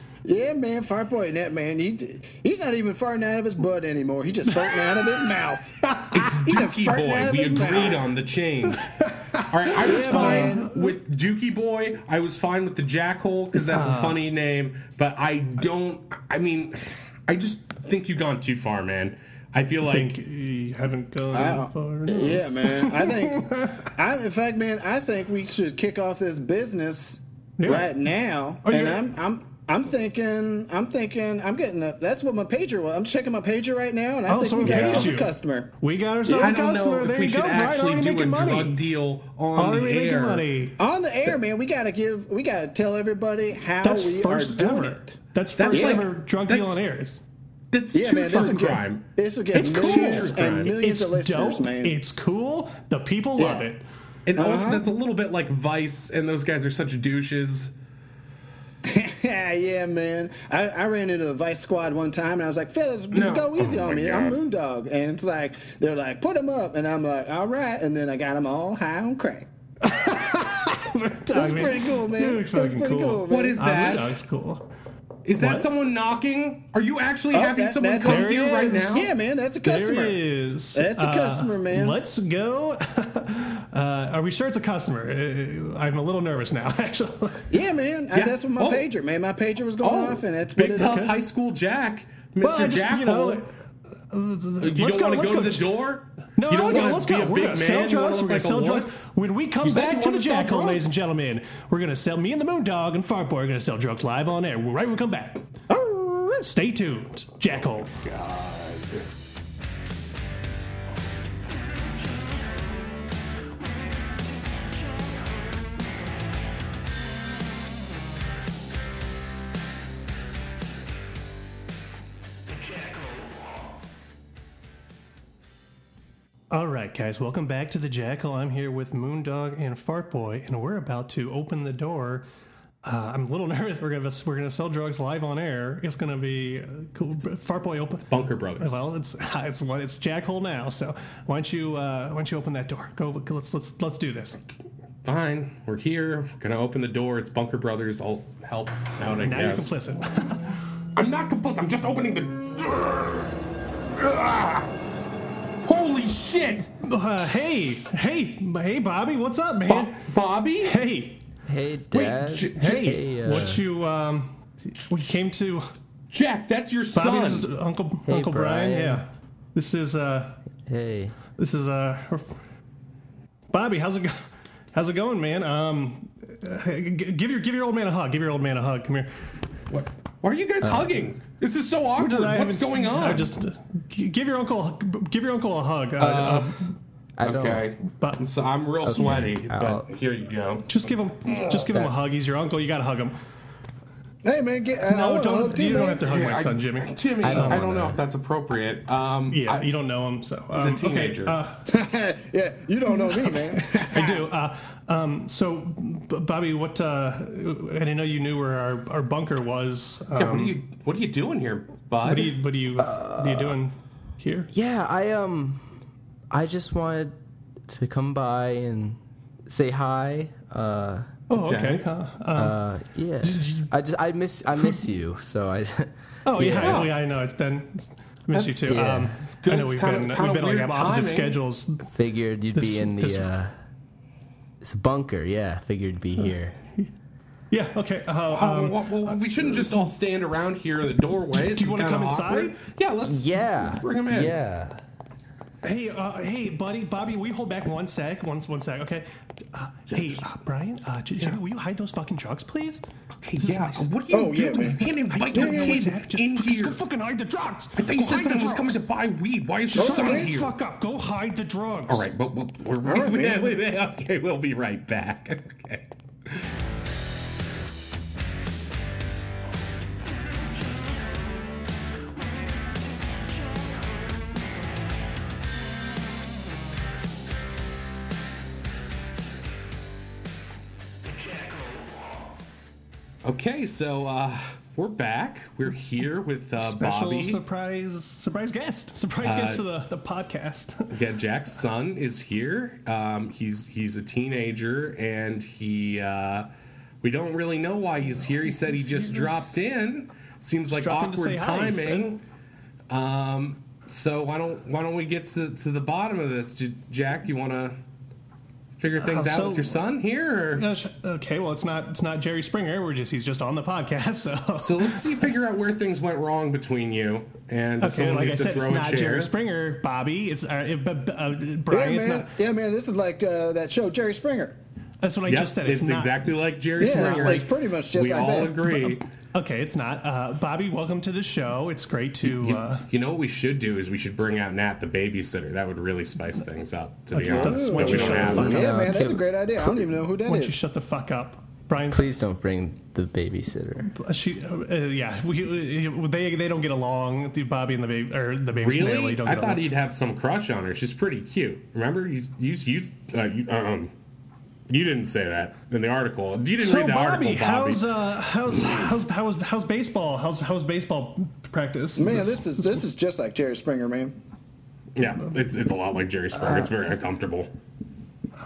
Yeah, man, Fireboy and that man, he he's not even farting out of his butt anymore. He just farting out of his mouth. It's He's a Dookie farting out Boy. of We his agreed mouth. on the change. All right, I was Yeah, fine man. with Dookie Boy. I was fine with the Jackhole because that's Uh. a funny name. But I don't. I mean, I just think you've gone too far, man. I feel like think you haven't gone I don't- far enough. Yeah, man. I think, I in fact, man, I think we should kick off this business Yeah. right now. Oh, and yeah. I'm, I'm, I'm thinking, I'm thinking, I'm getting a, That's what my pager was. I'm checking my pager right now, and I Oh, think so we we got paid ourselves a you. customer. We got ourselves I a don't customer. know if there we you should go, Brian. actually Already do a making money. drug deal on already the air. making money. On the air, man, we gotta give, we gotta tell everybody how That's we are first doing ever. it. That's That's first like- ever drug deal that's- on air. It's, That's Yeah, two man, this will for get, crime. This will get It's cool. millions Crime. and millions it's of listeners, dope. man. It's cool. The people love Yeah. it. And also, Uh-huh. that's a little bit like Vice, and those guys are such douches. Yeah, yeah, man. I, I ran into the Vice Squad one time and I was like, fellas, No. go easy Oh on my me. God. I'm Moondog. And it's like, they're like, put them up. And I'm like, all right. And then I got them all high on crack. That's pretty cool, man. That's That's fucking pretty cool. cool. man. What is Uh, that? Moondog's cool. Is that What? someone knocking? Are you actually Oh, having that- someone that's- come there here he right now? is. Yeah, man. That's a customer. There is. Uh, That's a customer, man. Let's go. uh, are we sure it's a customer? Uh, I'm a little nervous now, actually. Yeah, man. I- Yeah. that's what my Oh. pager, man. My pager was going Oh, off and that's what big it tough is. high school Jack, Mr. I just, Jackal. you You, know, uh, let's don't want to let's go, to the door. No, you I don't don't wanna let's be go. a We're big gonna man. sell You drugs. We're wanna gonna look sell like a drugs. wuss. When we come You said you back to wanna the sell jackal, ladies and drugs. gentlemen, we're gonna sell me and the Moondog and Fartboy are gonna sell drugs live on air. Right when we come back. Stay tuned, Jackal. All right, guys, welcome back to the Jackal. I'm here with Moondog and Fartboy, and we're about to open the door. Uh, I'm a little nervous. We're gonna we're gonna sell drugs live on air. It's gonna be uh, cool. Fartboy opens. Bunker Brothers. Well, it's it's what it's Jackhole now. So why don't you uh, why don't you open that door? Go. Let's let's let's do this. Fine, we're here. We're gonna open the door. It's Bunker Brothers. I'll help out. I Now guess. you're complicit. I'm not complicit. I'm just opening the. Holy shit, Uh, hey hey hey Bobby, what's up, man? Bo- Bobby! Hey Hey, Dad. J- hey, J- Hey, uh, what you um we came to Jack, that's your Bobby, son. this is Uncle Uncle Brian. Brian. Yeah, this is uh hey. this is uh her- Bobby. How's it go? How's it going, man? Um, uh, g- give your give your old man a hug. Give your old man a hug. Come here. What? Why are you guys hugging? This is so awkward. Uh, I What's haven't going seen- on? I just g- give your uncle give your uncle a hug. Uh, I don't. okay. but- so I'm real sweaty, I'll- but here you go. just give him just give him a hug. He's your uncle. You gotta hug him. Hey, man. Get, uh, I No, wanna don't. hook You too, don't man. have to hug Yeah, my I- son, Jimmy. Jimmy, I I don't, don't know wanna- if that's appropriate. Um, Yeah, I- you don't know him, so a um, okay, teenager. uh, yeah, you don't know me, man. I do. Uh, um, so, B- Bobby, what? Uh, I didn't know you knew where our, our bunker was. Um, yeah, what are you? What are you doing here, bud? What are you? What are you? what are you doing here? Yeah, I um, I just wanted to come by and say hi. Uh, Oh, okay. Okay. Uh, um, uh, yeah. I just I miss I miss you. So I. oh, yeah. Yeah, I know. It's been. It's, I miss you That's- too. yeah. Um, It's good. I know It's we've kinda- been kinda we've been like weird on opposite timing. schedules. Figured you'd This- be in the. this- uh, it's a bunker, yeah. Figured you'd be here. Yeah. Okay. Uh, Oh, um, well, well, we shouldn't just all stand around here in the doorway. This you is wanna kinda come awkward. inside? Yeah, let's. Yeah. let's bring him in. Yeah. hey, uh, hey, buddy, Bobby, we hold back one sec. One, one sec. Okay. Uh, hey, uh, Brian, uh, J- Jimmy, will you hide those fucking drugs, please? Okay, This is yeah. my s- What are you Oh, yeah, doing? man. you can't invite Yeah, your yeah, kid what's Just in fucking- here. Go fucking hide the drugs. I thought you said someone was coming to buy weed. Why is your Shut son the here? Fuck up. Go hide the drugs. All right, but, but we're, right, we, man. we- we- okay, we'll be right back. Okay. Okay, so uh, we're back. We're here with uh, Special Bobby. surprise, surprise guest, surprise guest Uh, for the, the podcast. Yeah, Jack's son is here. Um, he's he's a teenager, and he uh, we don't really know why he's here. He said he just dropped in. Seems like dropped in to awkward say hi, he said. timing. um, so why don't why don't we get to, to the bottom of this, J- Jack? You want to figure things Uh, out so- with your son here? Or? Uh, sh- Okay, well, it's not it's not Jerry Springer. We're just he's just on the podcast. So, So let's see, figure out where things went wrong between you and if okay, someone like I needs said, to it's throw a not chair. Jerry Springer, Bobby. It's uh, it, but, uh, Yeah, Brian. it's man. not. Yeah, man. This is like uh, that show Jerry Springer. That's what I Yep, just said. it's, It's, not, exactly like Jerry Yeah, it's Springer. like- it's pretty much just we like all that. agree. okay. It's not. Uh, Bobby, welcome to the show. It's great to. You, Uh, you know what we should do is we should bring out Nat the babysitter. That would really spice things up. To be Okay, that's honest, what but you we don't should have. fuck her. Yeah, Uh, man. That's okay. a great idea. I don't even know who that why don't you is. shut the fuck up, Brian? Please don't bring the babysitter. She, uh, yeah, we, uh, they they don't get along. The Bobby and the baby or the baby and Natalie Really? don't I get thought along. he'd have some crush on her. She's pretty cute. Remember? You you you, uh, you um you didn't say that in the article. You didn't so read the Bobby, article, Bobby. how's uh, how's how's how's how's baseball? How's how's baseball practice? Man, this is this is just like Jerry Springer, man. yeah, it's it's a lot like Jerry Springer. it's Uh, very uncomfortable.